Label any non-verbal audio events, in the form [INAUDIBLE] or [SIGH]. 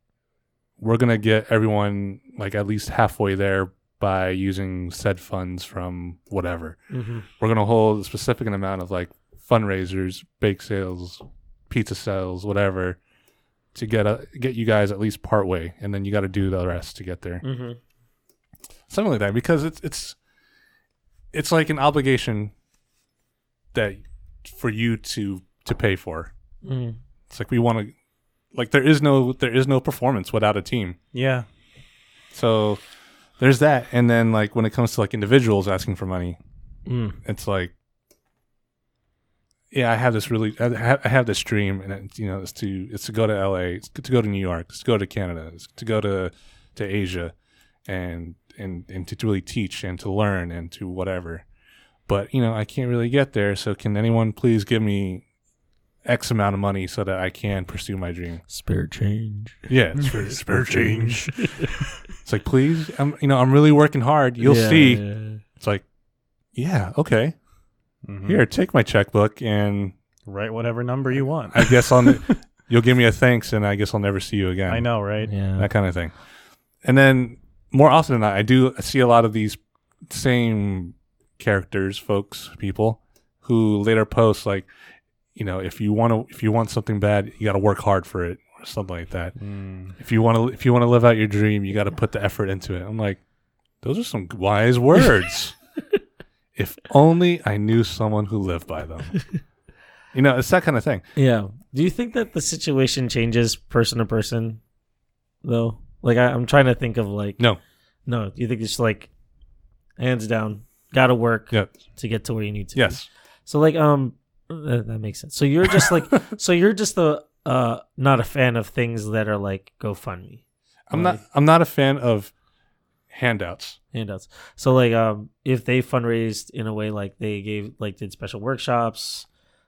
we're gonna get everyone like at least halfway there by using said funds from whatever. hmm We're gonna hold a specific amount of like fundraisers, bake sales, pizza sales, whatever, to get a, get you guys at least part way, and then you got to do the rest to get there hmm something like that because it's it's it's like an obligation that for you to to pay for hmm it's like we want to like there is no there is no performance without a team Yeah. so there's that and then like when it comes to like individuals asking for money mm it's like yeah i have this really i have, I have this dream and it's you know it's to it's to go to la it's to go to new york it's to go to canada it's to go to to asia and and and to really teach and to learn and to whatever but you know i can't really get there so can anyone please give me x amount of money so that i can pursue my dream spare change yeah [LAUGHS] it's for spare change it's like please i'm you know i'm really working hard you'll see it's like yeah okay Mhm. here take my checkbook and Write whatever number you want. I guess I'll ne- you'll give me a thanks, and I guess I'll never see you again. I know, right? yeah that kind of thing. And then more often than not, I do see a lot of these same characters, folks, people who later post like, you know, if you want to, if you want something bad, you got to work hard for it, or something like that. Mm. If you want to, if you want to live out your dream, you got to put the effort into it. I'm like, those are some wise words. [LAUGHS] if only I knew someone who lived by them. You know, it's that kind of thing. yeah do you think that the situation changes person to person though like I, I'm trying to think of like No, No, you think it's like hands down, got to work Yeah. to get to where you need to. be. yes. So like um that, that makes sense. So you're [LAUGHS] just like so you're just the uh not a fan of things that are like GoFundMe I'm not. I'm not a fan of handouts. [LAUGHS] handouts. So like um if they fundraised in a way like they gave like did special workshops,